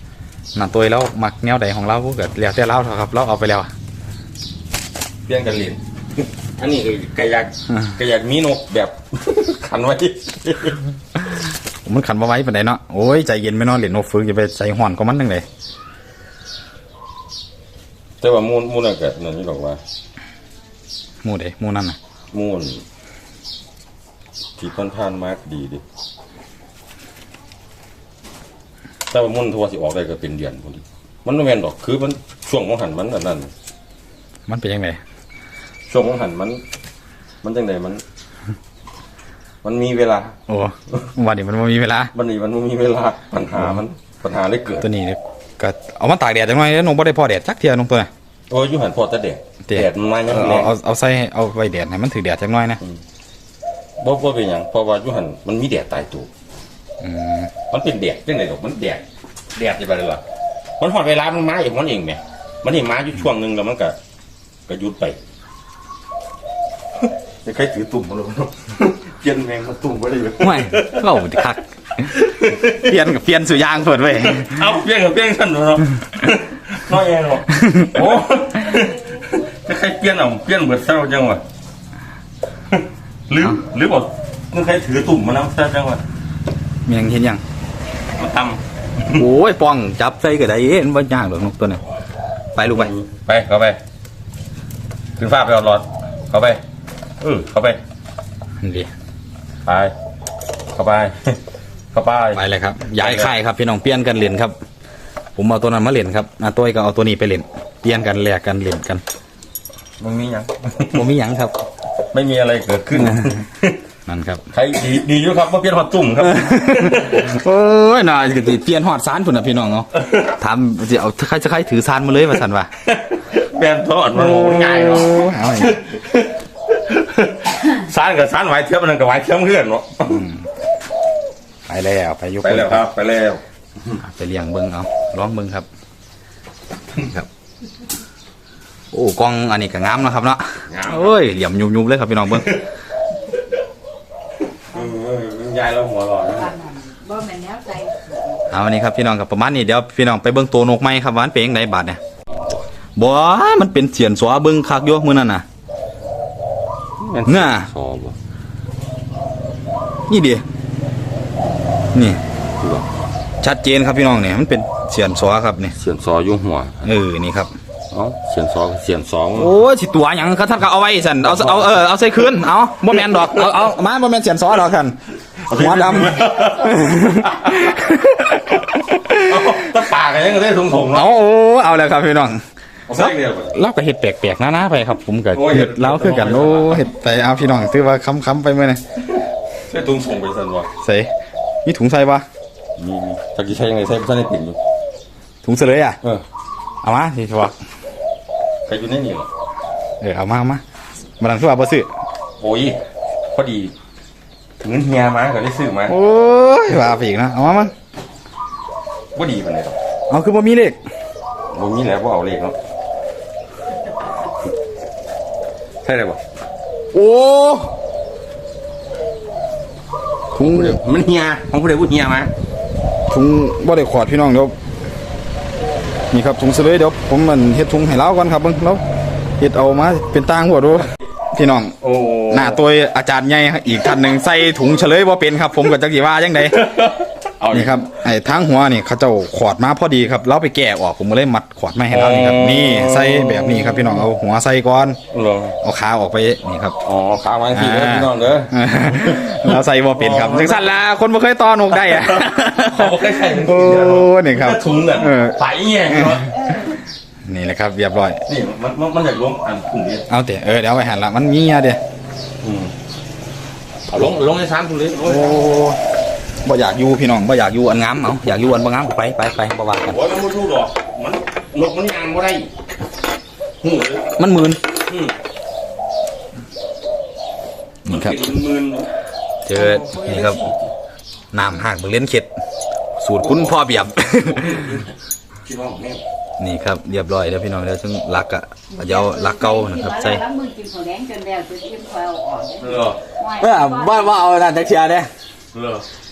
นั่นตัวแล้วมักแนวใดของเราก็แล้วแต่เราเถอะครับ เราเอาไปแล้ว เปลี่ยนกันเล่นอันนี้คือก็อยากอ่าก็อยากมีนกแบบ ขันไว้ผมมันขันบ่ไหว้ปานใดเนาะโอ้ยใจเย็นไม่นอนเล่นนกฝึกอย่าไปใจห่อนก็มันจังไดแต่ว่ามูลมูลอากาศนั่นนี่บอกว่าหมู่ใดหมู่นั่นน่ะมูลที่ค่อนข้างมากดีดิแต่ว่ามูลทัวสิออกได้ก็เป็นเดือนพุ่นดิมันไม่แม่นดอกคือมันช่วงของหันมันอันนั้นมันเป็นยังไง ช่วงของหันมัน มันจังไดมัน มันมีเวลา โอ้วันนี้มันบ่มีเวลามันนี่มันบ่มีเวลาปัญหามันปัญหาได้เกิดตัวนี้เนี่ยก็เอามาตากแดดจังหน่อยแล้วนกบ่ได้พอแดดจักเที่ยนกตัวน่ะ โอ้ยอยู่หันพอแต่แดดเตะแดดมันมายังเอาแรงเอาเอาใส่เอาไว้แดดให้มันถือแดดจังหน่อยนะบ่บ่เป็นหยังเพราะว่าอยู่หันมันมีแดดตายตัวอืมมันเป็นแดดจังไดดอกมันแดดแดดจะไปเลยล่ะมันหอดเวลามันมาอย่างมันเองแหมมันเห็นมาอยู่ช่วงหนึงแล้วมันก็ก็หยุดไป จะใครถือตุ่มมาเลยเปลี่ยนแมงมาตุ่มไว้เลยห่วยเล่าดิคักเปลี่ยนกับเปลี่ยนสุยางเปิดไว้เอาเปลี่ยนกับเปลี่ยนกันเนาะน้อยเองเนาะโอ้จะใครเปลี่ยนเอาเปลี่ยนเบิดเศร้าจังวะหรือหรือบอกมึงใครถือตุ่มมาแล้วเศร้าจังวะมีหยังเห็นยังมาทโอ้ยป้องจับใส่ก็ได้เอ็นบ่ยากหรอกนกตัวนี้ไปลูกไปำไปเข้าไปขึ้นฟ้าไปเอาหลอดเข้าไป เออเข้าไปนี่ดิไปเข้าไป เข้าไปไปเลยครับย้ายค่ายครับพี่น้องเปลี่ยนกันเล่นครับ ผมเอาตัวนั้นมาเล่นครับอะตัวนี้ก็เอาตัวนี้ไปเล่นเปลี่ยนกันแลกกันเล่นกันมึงมีหยังบ่มีหยังครับ ไม่มีอะไรเกิดขึ้นนั่นครับใครดีดีอยู่ครับมาเปลี่ยนหัดตุ่มครับโอ้ยน่าจะสิเปลี่ยนฮอดซานพุ่นน่ะพี่น้องเนาะถามสิเอาใครจะใครถือซานมาเลยว่าซั่นว่าแปลนทอดมันโหง่ายเนาะเอาอีก สานกับสานไหวเทียบมันกับไหวเทียมเพื่อนเนาะไปแล้วไปยกไปแล้วครับ ไปแล้วไปเลี้ยงเบิ้งเอาร้องเบิ้งครับ ครับ โอ้กล้องอันนี้ก็งามเนาะครับเนาะงามโอ้ยเหลี่ยมยุบๆเลยครับพี่น้องเบิ้งยายเราหัวหล่อนะบ้านนั้นบ่แม่นแนวใจเอาอันนี้ครับพี่น้องครับประมาณนี้เดี๋ยวพี่น้องไปเบิ้งตัวนกไม้ครับว่ามันเป็นยังไงบาดเนี่ยบ่มันเป็นเสียนสวเบิ้งคักอยู่มื้อนั้นน่ะ ง่าชอบวะนี่ดินี่ชัดเจนครับพี่น้องเนี่ยมันเป็นเสียนสวครับนี่เสียนซอยุ่หัวเออนี่ครับเอ้าเสียนซอเสียนสองโอ้ยสิตัวหยังครับท่านก็เอาไว้สันเอาเอาเออเอาใส่คืนเอาบ่แมนดอกเอาเอามาบ่แมนเสียนซอดอกกันหัวดตะปากกันยังได้ทงทงำเนาะเอาโอ้เอาแล้วครับพี่น้อง เอาใส่เดียวไปเราก็เห็ดแปลกๆนะๆไปครับ ผมก็โอ้ยเห็ดเล้าคือกันโอ้เห็ดไปเอาพี่น้องถือว่าค้ำๆไปเมื่อไงใส่ตุงส่งไปสันวะใส่มีถุงใส่ปะมีมีตะกี้ใช้ยังไงใส่ใส่ในปิ่นอยู่ถุงเสลยอะเออเอามาสิบอกใครอยู่ในนี่เหรอเออเอามาเอามามาดังคือว่าบ่ซื้อโอ้ยพอดีถึงเฮียมาก็ได้ซื้อมาโอ้ยว่าไปอีกนะเอามามาว่าดีปานไหนหรอกเอาคือบ่มีเลขบ่มีแล้วบ่เอาเลขเนาะ ใช่เลยบอกโอ้ถุงมันเฮียของผู้ใดผู้เฮียมาถุงบ่ได้ขอดพี่น้องเดี๋ยวนี่ครับถุงเสลยเดี๋ยวผมมันเฮ็ดถุงให้เล้าก่อนครับเบิ่งแล้วเฮ็ดเอามาเป็นตางหัวดูพี่น้องโอ้หน้าตัวอาจารย์ใหญ่อีกท่านหนึ่งใส่ถุงเฉลยว่าเป็นครับ ผมกับจักรีว่ายังไง เอานี่ครับไอ้ทางหัวนี่เขาเจ้าขอดมาพอดีครับเราไปแกะออกผมก็เลยมัดขอดมาให้เรานี่ครับนี่ใส่แบบนี้ครับพี่น้องเอาหัวใส่ก่อนเหรอเอาขาออกไปนี่ครับ อ๋อขามาทีเด้อพี่น้องเด้อ เราใส่บ่เป็นครับจังสั่นละคนบ่เคยต่อนกได้อะเขาบ่เคยใส่เป็นโอ้นี่ครับถุงน่ะเออไผเงี้ยเนาะนี่แหละครับเรียบร้อย นี่มันมันมันอยากรวมอันถุงนี้เอาแต่เออเดี๋ยวเอาไปหันละมันมีอะเดี๋ยวอืมเอาลงลงในสามถุงนี้ลงโอ้ บ่อยากอยู่พี่น้องบ่อยากอยู่อันงามเอาอยากอยู่อันบ่งามก็ไปไปไปบ่ว่ากันโอ้ยมันบ่ถูกหรอกมันนกมันยางบ่ได้หูเลยมันหมื่นอืมนี่ครับเป็นหมื่นเจอนี่ครับน้ำหากเบิ่งเล่นเข็ด สูตรคุณพ่อเบียบพี่น้องแม่นี่ครับเรียบร้อยแล้วพี่น้องแล้วซึ่งลักอะเดี๋ยวลักเก่านะครับใส่แล้วมึงกินข้าวแดงจนแล้วจะกินข้าวอ่อนเหรอเออว่าว่าเอานั่นจักเทียเด้เหรอมะพร้าว